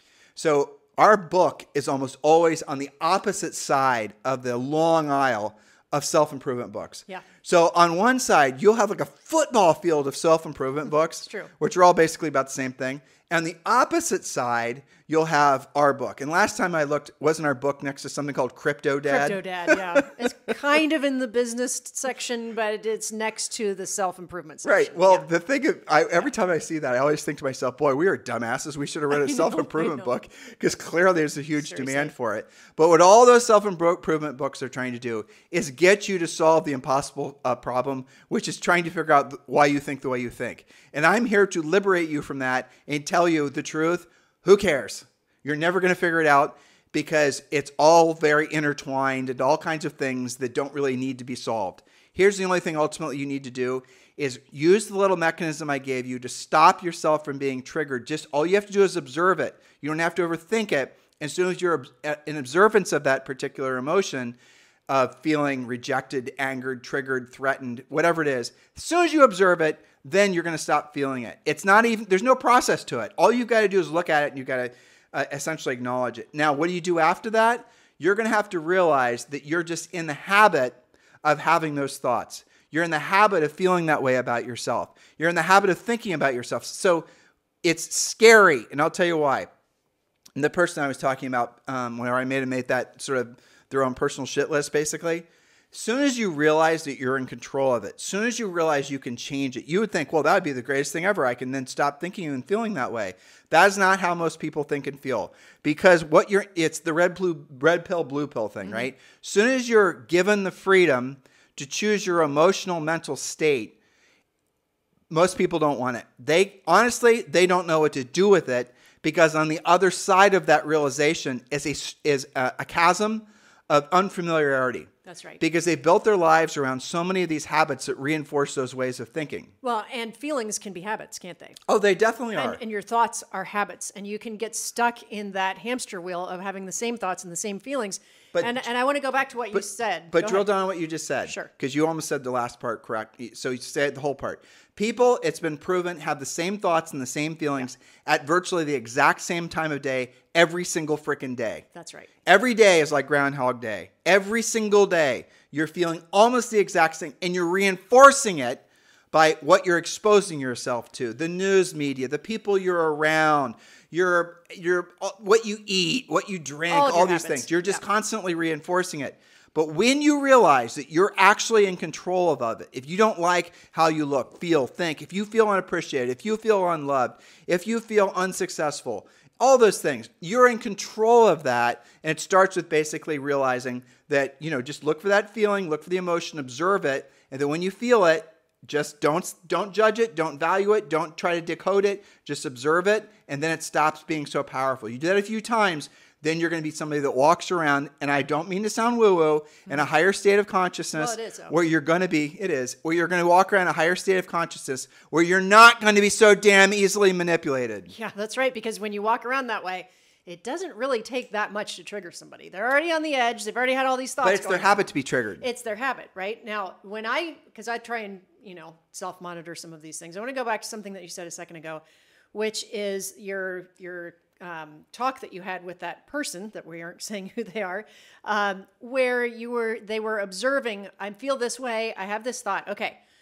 so our book is almost always on the opposite side of the long aisle of self improvement books. Yeah. So on one side, you'll have like a football field of self improvement books, true. which are all basically about the same thing. And the opposite side, you'll have our book. And last time I looked, wasn't our book next to something called Crypto Dad? Crypto Dad, yeah. it's kind of in the business section, but it's next to the self improvement section. Right. Well, yeah. the thing, is, I, every time I see that, I always think to myself, boy, we are dumbasses. We should have read a self improvement book because clearly there's a huge Seriously. demand for it. But what all those self improvement books are trying to do is get you to solve the impossible uh, problem, which is trying to figure out why you think the way you think. And I'm here to liberate you from that and tell you the truth. Who cares? You're never going to figure it out because it's all very intertwined and all kinds of things that don't really need to be solved. Here's the only thing ultimately you need to do is use the little mechanism I gave you to stop yourself from being triggered. Just all you have to do is observe it. You don't have to overthink it. As soon as you're uh, in observance of that particular emotion, of feeling rejected, angered, triggered, threatened, whatever it is, as soon as you observe it, then you're going to stop feeling it. It's not even, there's no process to it. All you've got to do is look at it and you've got to uh, essentially acknowledge it. Now, what do you do after that? You're going to have to realize that you're just in the habit of having those thoughts. You're in the habit of feeling that way about yourself. You're in the habit of thinking about yourself. So it's scary. And I'll tell you why. And the person I was talking about, um, where I made make that sort of their own personal shit list, basically. Soon as you realize that you're in control of it, soon as you realize you can change it, you would think, well, that would be the greatest thing ever. I can then stop thinking and feeling that way. That is not how most people think and feel. Because what you're it's the red blue red pill, blue pill thing, mm-hmm. right? Soon as you're given the freedom to choose your emotional mental state, most people don't want it. They honestly, they don't know what to do with it because on the other side of that realization is a is a, a chasm of unfamiliarity. That's right. Because they built their lives around so many of these habits that reinforce those ways of thinking. Well, and feelings can be habits, can't they? Oh, they definitely and, are. And your thoughts are habits, and you can get stuck in that hamster wheel of having the same thoughts and the same feelings. But, and, and I want to go back to what but, you said. But go drill ahead. down on what you just said. Sure. Because you almost said the last part correct. So you said the whole part. People, it's been proven, have the same thoughts and the same feelings yeah. at virtually the exact same time of day every single freaking day. That's right. Every day is like Groundhog Day. Every single day, you're feeling almost the exact same, and you're reinforcing it by what you're exposing yourself to the news media, the people you're around, your your uh, what you eat, what you drink, all, all these habits. things. You're just yeah. constantly reinforcing it. But when you realize that you're actually in control of it, if you don't like how you look, feel, think, if you feel unappreciated, if you feel unloved, if you feel unsuccessful, all those things, you're in control of that. And it starts with basically realizing that, you know, just look for that feeling, look for the emotion, observe it. And then when you feel it, just don't don't judge it don't value it don't try to decode it just observe it and then it stops being so powerful you do that a few times then you're going to be somebody that walks around, and I don't mean to sound woo woo, mm-hmm. in a higher state of consciousness well, where you're going to be, it is, where you're going to walk around a higher state of consciousness where you're not going to be so damn easily manipulated. Yeah, that's right. Because when you walk around that way, it doesn't really take that much to trigger somebody. They're already on the edge. They've already had all these thoughts. But it's their on. habit to be triggered. It's their habit, right? Now, when I, because I try and, you know, self monitor some of these things, I want to go back to something that you said a second ago, which is your, your, um, talk that you had with that person that we aren't saying who they are, um, where you were they were observing. I feel this way. I have this thought. Okay,